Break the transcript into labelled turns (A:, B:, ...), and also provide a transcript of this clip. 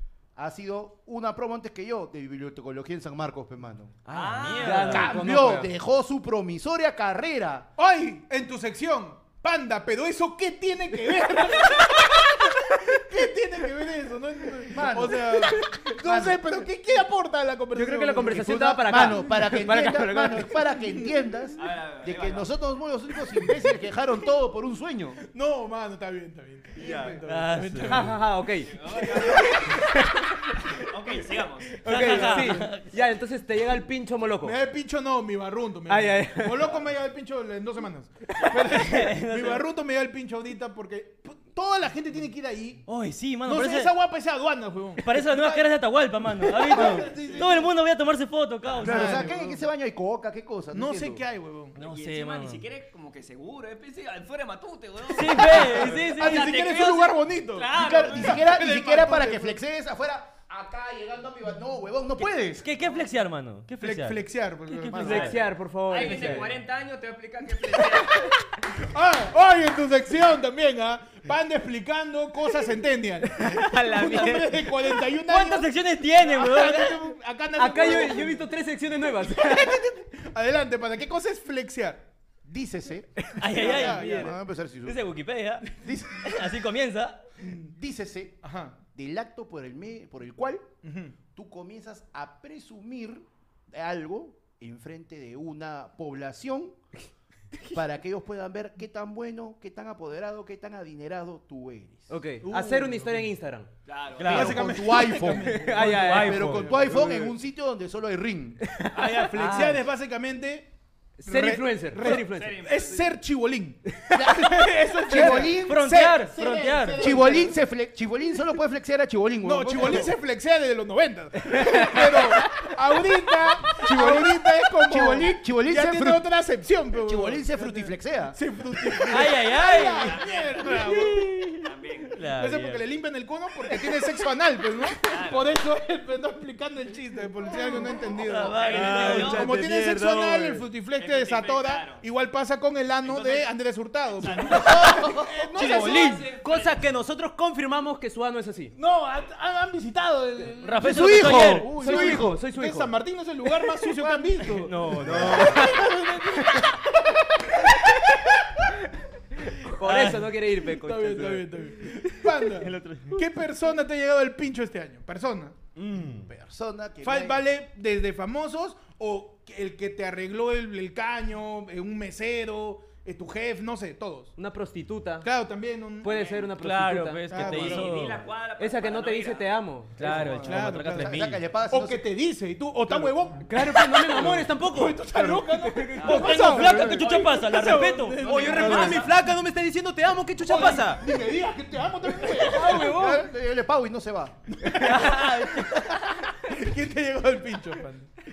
A: ha sido una promo antes que yo de bibliotecología en San Marcos, pe, mano.
B: Ah,
C: mierda.
B: mierda.
A: Cambió, dejó su promisoria carrera.
D: Hoy, en tu sección, panda, pero eso qué tiene que ver? ¿Qué tiene que ver eso? No, entiendo. o sea, no sé, pero ¿qué, ¿qué aporta a la conversación?
C: Yo creo que la
D: conversación
C: conversación estaba para acá.
A: Mano, para que
C: Para acá,
A: entiendas,
C: para acá.
A: mano, para que entiendas
B: A ver, a ver, ahí
A: de
B: va, ahí
A: que
B: va.
A: nosotros somos los únicos imbéciles que dejaron todo por un sueño.
D: No, mano, está bien, está bien. está bien, está bien, está bien, está
E: Ah,
D: bien, está bien.
C: Ja, ja, ja, ok.
B: Ok, sigamos.
C: Ok, sí. Ya, entonces te llega el pincho moloco.
D: Me da el pincho, no, mi barrunto. Mi
C: Ay,
D: barrunto. Moloco me llega el pincho en dos semanas. mi barrunto me llega el pincho ahorita porque p- toda la gente tiene que ir ahí.
E: Ay, sí, mano.
D: no sé,
E: parece,
D: esa guapa es aduana, huevón.
E: parece las nuevas caras de Atahualpa, mano. ¿Has visto?
D: Sí, sí.
E: Todo el mundo voy a tomarse fotos, caos.
A: Claro, o sea,
D: Claro,
A: ¿qué hay en ese baño hay coca? ¿Qué cosa?
D: No sé
A: entiendo.
D: qué hay, huevón.
E: No
B: y
E: sé,
B: encima
E: mano.
B: ni siquiera es como que seguro, es pensé, al fuera de matute, weón.
E: Sí, fe, sí, sí.
D: Ah, ni
B: Ya te
D: siquiera es
B: creo,
D: un lugar
B: sí.
D: bonito.
A: Y
B: Claro,
A: claro, ni
B: weón.
A: siquiera,
D: En
A: ni
D: el
A: siquiera
D: balcón
A: para
D: de-
A: que flexees afuera, acá, llegando a mi ba- No, huevón, no puedes.
E: ¿Qué, ¿Qué flexear, mano? ¿Qué
D: Flex- Flexear,
E: flexear?
D: pues,
E: qué
D: hermano.
C: Flexiar, por favor.
B: Alguien de
C: flexiar.
B: 40 años te va a explicar qué flexear.
D: Ah, hoy en tu sección también, ¿ah? Panda explicando cosas centennial.
C: A la
D: Un
C: mierda.
D: hombre de 41 años.
E: ¿Cuántas secciones tiene, weón?
D: Acá- Acá, anda-
C: Acá yo, yo he visto tres secciones nuevas.
D: Adelante, panda. ¿Qué cosa es flexear?
A: Dícese.
E: Ay, ay, ay.
D: Ya, ya,
A: Vamos a empezar si
E: Dice Wikipedia.
A: Dice-
E: Así comienza.
A: Dícese
D: Ajá.
A: del acto por el, me- por el cual
D: Ujú.
A: tú comienzas a presumir de algo enfrente de una población para que ellos puedan ver qué tan bueno, qué tan apoderado, qué tan adinerado tú eres.
C: Ok,
D: Uh,
C: hacer una historia en Instagram.
B: Claro.
E: Claro.
A: Pero con tu iPhone.
C: Ay, ay, ay.
A: Pero con tu iPhone en un sitio donde solo hay ring.
D: Ah, ya, flexear es básicamente.
C: Ser
D: Re-
C: influencer.
D: re-
C: Ser influencer.
B: Serio,
D: Es ser chibolín. Eso es
A: Chibolín,
E: Frontear,
D: Sí, sí,
E: frontear.
A: Chibolín, se fle- Chibolín solo puede flexear a Chibolín.
D: No,
A: huevón.
D: chibolín se flexea desde los 90. Pero ahorita, ahorita es como.
A: Chibolín- Chibolín
D: ya
A: se
D: tiene
A: fru-
D: otra acepción, pero.
A: Chibolín se frutiflexea.
D: Se frutiflexea.
E: Ay, ay, ay.
D: Mierda, weón.
B: También.
E: La
D: No sé
E: mierda.
D: porque le limpian el cono porque tiene sexo anal, pues, ¿no? Por eso él me está explicando el chiste, por si algo no he entendido.
E: Ah,
D: Como-
E: muchacho,
D: Como tiene sexo
E: mierda,
D: anal, el
E: hombre.
D: frutiflex te
B: El frutiflex,
D: desatora,
B: claro.
D: igual pasa con el ano de Andrés Hurtado. pues. No sé,
C: Chibolín.
B: eso hace-
C: Cosa que nosotros confirmamos que su ano es así.
D: No, han, han visitado el, el-
E: Rafael
A: ¡Su
E: se lo tocó
A: hijo!
E: ayer.
D: Uy,
C: Soy
D: no.
C: su hijo, soy su
D: En
C: hijo.
D: San Martín es el lugar más sucio que han visto.
E: No, no.
C: Por eso no quiere ir, Peco.
D: Está bien, está bien, está bien. Panda, ¿qué persona te ha llegado el pincho este año? Persona.
A: Persona que.
D: Fal-
A: no hay-
D: vale desde famosos o que- el que te arregló el, el caño, eh, un mesero, eh, tu jefe, no sé, todos.
C: Una prostituta.
D: Claro, también un...
C: Puede ser una prostituta.
E: Claro, pues que
D: Ah,
E: te
D: bueno.
E: hizo.
B: Ni la cuadra para-
C: Esa que
B: para
C: no te
B: ir
C: dice
B: a-
C: te amo.
E: Claro, el chico
D: Claro,
E: matraca
D: claro.
A: Sa-
E: 3000.
A: Sácale paz.
D: O que te dice, y tú, o está
A: Ah,
D: huevón.
C: Claro, pues no me enamores tampoco.
D: Oye, tú estás loca, ¿no? ¿Qué
E: Oh,
D: pasa?
E: tengo flaca, ¿qué chucha pasa? La respeto.
C: Oh, yo respeto a mi flaca, no me está diciendo te amo, ¿qué chucha pasa?
D: Ni me digas que te amo también.
A: Yo le pago y no se va.
D: ¿Quién te llegó el pincho, panda?